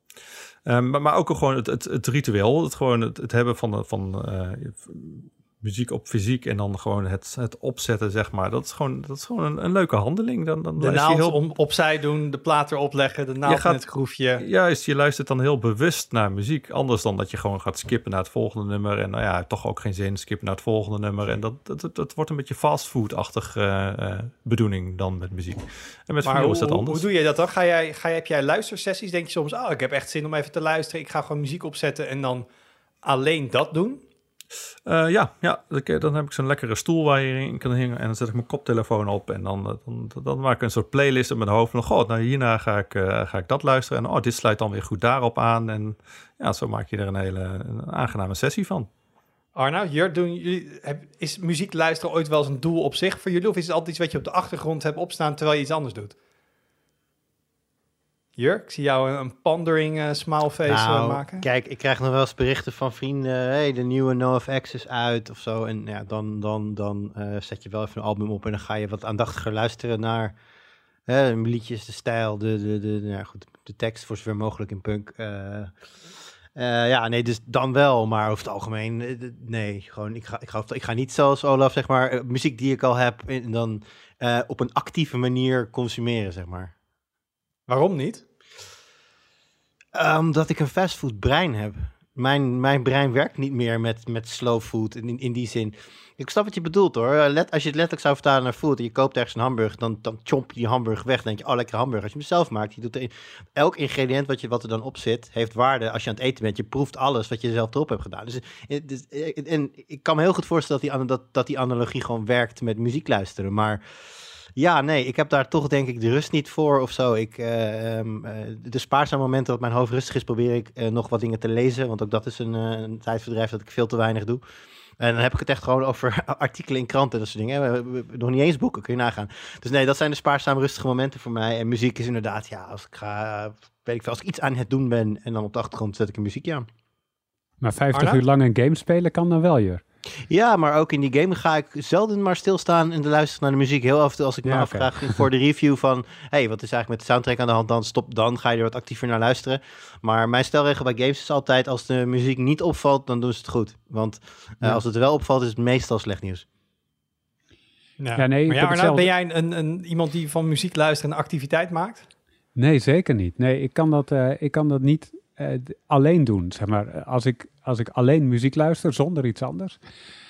Ehm, maar, maar ook gewoon het, het, het ritueel, het, gewoon het, het hebben van, van muziek op fysiek en dan gewoon het, het opzetten, zeg maar. Dat is gewoon, dat is gewoon een, een leuke handeling. Dan, dan De je naald heel, om, opzij doen, de plaat erop leggen, de naald gaat- in het groefje. Juist, je luistert dan heel bewust naar muziek. Anders dan dat je gewoon gaat skippen naar het volgende nummer. En nou ja, toch ook geen zin, skippen naar het volgende nummer. En dat, dat, dat, dat wordt een beetje fastfood-achtig eh, bedoeling dan met muziek. En met Maar hoe, is dat anders. hoe doe je dat dan? Ga jij, ga, heb jij luistersessies? Denk je soms, oh, ik heb echt zin om even te luisteren. Ik ga gewoon muziek opzetten en dan alleen dat doen? Eh, ja, ja dan heb ik zo'n lekkere stoel waar je in kan hingen. En dan zet ik mijn koptelefoon op. En dan, eh, dan, dan maak ik een soort playlist in mijn hoofd. Van, god, nou hierna ga ik, eh, ga ik dat luisteren. En oh, dit sluit dan weer goed daarop aan. En ja, zo maak je er een hele aangename sessie van. Arno, doen jullie, is muziek luisteren ooit wel eens een doel op zich voor jullie? Of is het altijd iets wat je op de achtergrond hebt opstaan terwijl je iets anders doet? Jur, ik zie jou een, pandering eh smileface eh, Nou, maken. Kijk, ik krijg nog wel eens berichten van vrienden. hey, de nieuwe NoFX is uit of zo. En ja, dan, dan, dan eh, zet je wel even een album op en dan ga je wat aandachtiger luisteren naar hè, de liedjes, de stijl, de, de, de, nou ja, goed, de tekst voor zover mogelijk in punk. Ja, nee, dus dan wel, maar over het algemeen, nee, gewoon, ik ga, ik, ga, ik ga niet zoals Olaf, zeg maar, muziek die ik al heb, en dan op een actieve manier consumeren, zeg maar. Waarom niet? Omdat ik een fastfood brein heb. Mijn, mijn brein werkt niet meer met, met slow food in, in die zin. Ik snap wat je bedoelt hoor. Eh, Let, als je het letterlijk zou vertalen naar food en je koopt ergens een hamburger, dan, dan chomp je die hamburger weg. Dan denk je, oh lekker hamburger. Als je hem zelf maakt, je doet er, elk ingrediënt wat, je, wat er dan op zit, heeft waarde als je aan het eten bent. Je proeft alles wat je zelf erop hebt gedaan. Dus, eh, dus, eh, en ik kan me heel goed voorstellen dat die, dat, dat die analogie gewoon werkt met muziek luisteren. Maar ja, nee, ik heb daar toch denk ik de rust niet voor of zo. Ik, eh, ehm, eh, de spaarzame momenten dat mijn hoofd rustig is, probeer ik eh, nog wat dingen te lezen. Want ook dat is een, eh, een tijdverdrijf dat ik veel te weinig doe. En dan heb ik het echt gewoon over artikelen in kranten en dat soort dingen. Nog niet eens boeken, kun je nagaan. Dus nee, dat zijn de spaarzame rustige momenten voor mij. En muziek is inderdaad, ja, als ik ga, weet ik veel, als ik iets aan het doen ben en dan op de achtergrond zet ik een muziekje aan. Maar 50 Arna? uur lang een game spelen kan dan wel, Jur. Ja, maar ook in die game ga ik zelden maar stilstaan en luisteren naar de muziek. Heel af en toe als ik me Ja, afvraag voor de review van... hey, wat is eigenlijk met de soundtrack aan de hand? Dan stop, dan ga je er wat actiever naar luisteren. Maar mijn stelregel bij games is altijd... als de muziek niet opvalt, dan doen ze het goed. Want eh, Ja. als het wel opvalt, is het meestal slecht nieuws. Ja, Ja, nee, ik maar ja, ben jij een, een, een, iemand die van muziek luisteren een activiteit maakt? Nee, zeker niet. Nee, ik kan dat, eh, ik kan dat niet alleen doen. Zeg maar, Eh, als ik, als ik alleen muziek luister zonder iets anders,